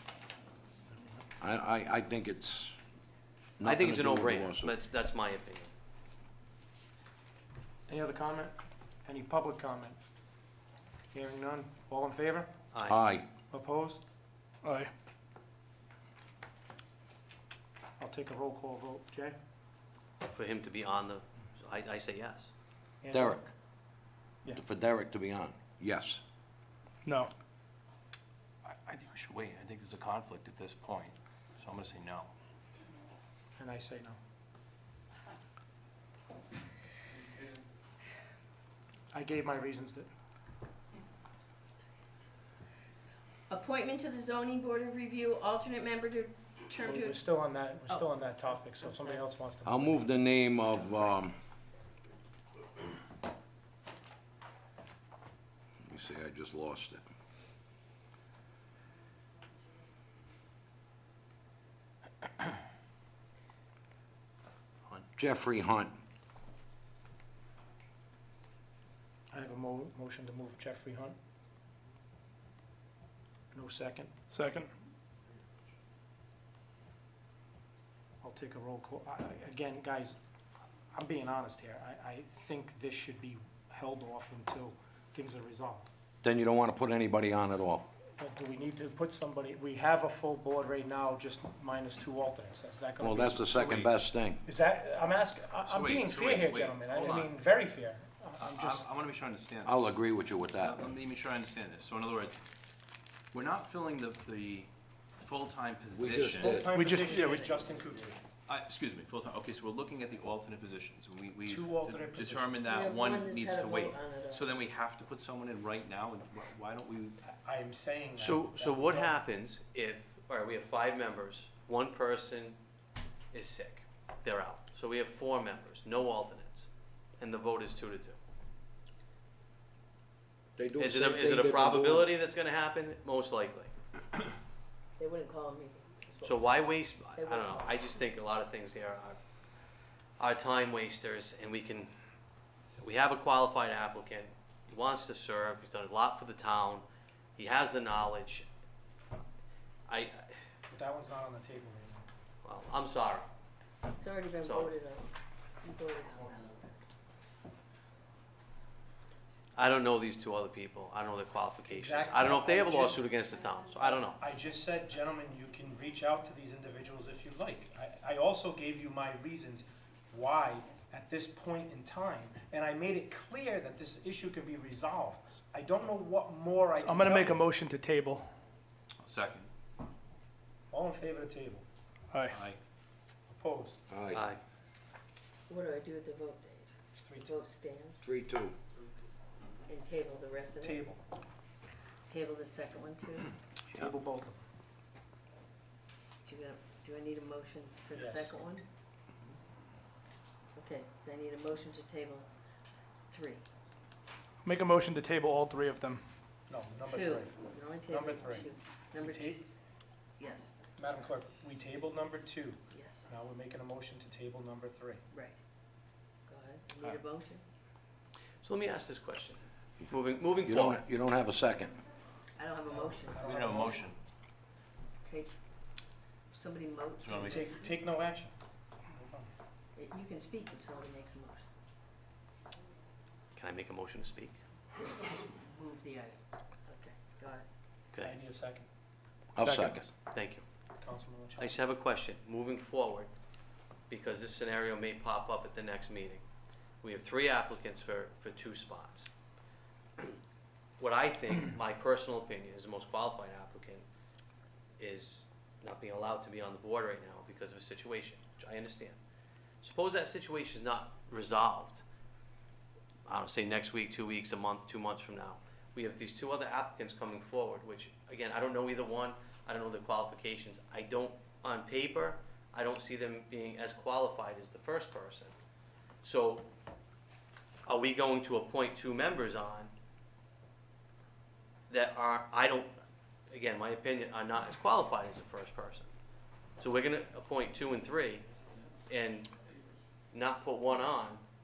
I, I, I think it's. I think it's a nothing to do with the no-brainer, lawsuit. that's, that's my opinion. Any other comment? Any public comment? Hearing none. All in favor? Aye. Aye, Opposed? Aye. I'll take a roll call vote. Jay? For him to be on the, I, I say yes. Andy? Derek. Yeah. For Derek to be on, yes. No. I, I think we should wait. I think there's a conflict at this point, so I'm gonna say no. And I say no. I gave my reasons that, Appointment to the zoning board of review, alternate member to term we're to, still on that, we're still on that topic, so if somebody else wants to. I'll move the name of, um, let me see, I just lost it. Jeffrey Hunt. I have a mo- motion to move Jeffrey Hunt. No second. Second. I'll take a roll call. I- I- Again, guys, I'm being honest here. I, I think this should be held off until things are resolved. Then you don't want to put anybody on at all. But do we need to put somebody, we have a full board right now, just minus two alternates. Is that gonna Well, be? that's the second best thing. Is that, I'm asking, So I'm wait, being so fair wait, here, wait, gentlemen. I hold I on. mean, very fair. I- I'm I- just, I wanna make sure I understand this. Uh, I'll agree with you with that. Let me make sure I understand this. So in other words, we're not filling the, the full-time We just position. did. full-time We just- yeah, position we- is Justin Kutu. I, excuse me, full-time, okay, so we're looking at the alternate positions. and We, we Two alternate positions. determined We that have one one that's needs had to a wait. vote on it uh, So then we have to put someone in right now, and wh- why don't we, I am saying that. So, so what that- happens if, all right, we have five members, one person is sick, they're out. So we have four members, no alternates, and the vote is two to two. They do Is the it, same a- is thing it that a they do- probability that's gonna happen? Most likely. they wouldn't call a meeting. So why waste, I They don't know, won't. I just think a lot of things here are, are time wasters, and we can, we have a qualified applicant, he wants to serve, he's done a lot for the town, he has the knowledge. I, That one's not on the table right now. well, I'm sorry, It's already been So- voted on. You voted on that. I don't know these two other people, I don't know their qualifications, Exactly. I don't know if they have a I just- lawsuit against the town, so I don't know. I just said, gentlemen, you can reach out to these individuals if you like. I, I also gave you my reasons why at this point in time, and I made it clear that this issue can be resolved. I don't know what more I can I'm gonna make a tell you. motion to table. second, All in favor of the table? Aye. I, Opposed? Aye, Aye. What do I do with the vote, Dave? It's three Vote stands three, two. and table the rest to of it? table. Table the second one too? Yeah. Table both of them. Do you, do I need a motion for the Yes. second one? Okay, so I need a motion to table three. Make a motion to table all three of them. No, number Two. three. We're only Number tabling three. two. Number We two, ta- yes, Madam Clerk, we tabled number two. yes, Now we're making a motion to table number three. right. Go ahead, need a motion? So let me ask this question, moving, moving You forward. don't, you don't have a second. I don't have a motion. we don't have a motion. Okay, somebody Do you wanna motion. make- Take, take no action. Move on. You can speak if somebody makes a motion. Can I make a motion to speak? Move the item. Okay, got it. Okay, I need a second. I'll Second. second. thank you. Councilman I Luchon. just have a question, moving forward, because this scenario may pop up at the next meeting. We have three applicants for, for two spots. What I think, my personal opinion, is the most qualified applicant is not being allowed to be on the board right now because of a situation, which I understand. Suppose that situation is not resolved, I don't say next week, two weeks, a month, two months from now. We have these two other applicants coming forward, which, again, I don't know either one, I don't know their qualifications. I don't, on paper, I don't see them being as qualified as the first person. So are we going to appoint two members on that are, I don't, again, my opinion, are not as qualified as the first person? So we're gonna appoint two and three and not put one on